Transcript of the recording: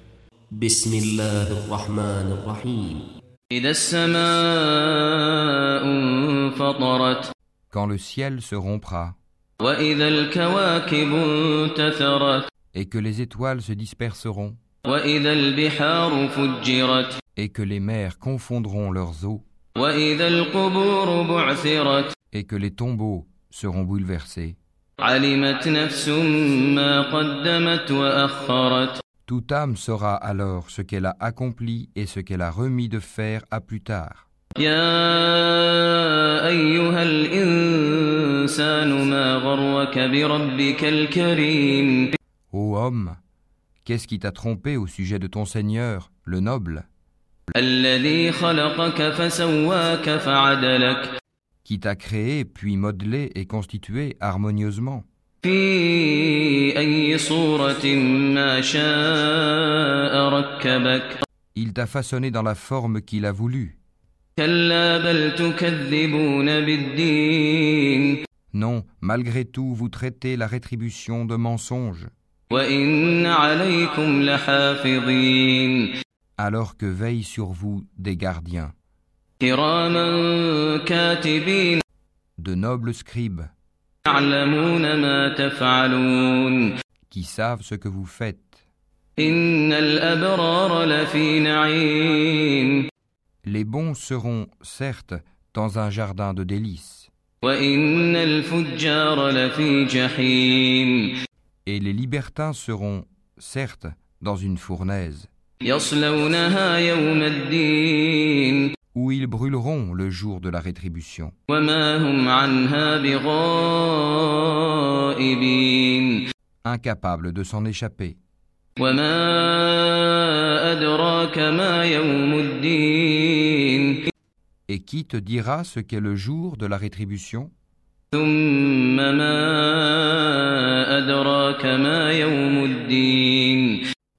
بسم الله الرحمن الرحيم إذا السماء انفطرت quand le ciel se rompra, وإذا الكواكب انتثرت et que les étoiles se disperseront, وإذا البحار فجرت et que les mers confondront leurs eaux, وإذا القبور بعثرت et que les tombeaux seront bouleversés. علمت نفس ما قدمت وأخرت Toute âme saura alors ce qu'elle a accompli et ce qu'elle a remis de faire à plus tard. يا أيها الإنسان ما غرك بربك الكريم Ô homme, qu'est-ce qui t'a trompé au sujet de ton Seigneur, le noble, الذي خلقك فسواك فعدلك qui t'a créé puis modelé et constitué harmonieusement, في أي صورة ما شاء ركبك il t'a façonné dans la forme qu'il a voulu. كلا بل تكذبون بالدين Non, malgré tout, vous traitez la rétribution de mensonge. وإن عليكم لحافظين alors que veillent sur vous des gardiens, كراما كاتبين de nobles scribes, يعلمون ما تفعلون qui savent ce que vous faites. إن الأبرار لفي نعيم Les bons seront, certes, dans un jardin de délices, وإن الفجار لفي جحيم et les libertins seront, certes, dans une fournaise, يصلونها يوم الدين où ils brûleront le jour de la rétribution, وما هم عنها بغائبين incapables de s'en échapper. وما أدراك ما يوم الدين Et qui te dira ce qu'est le jour de la rétribution ثم ما أدراك ما يوم الدين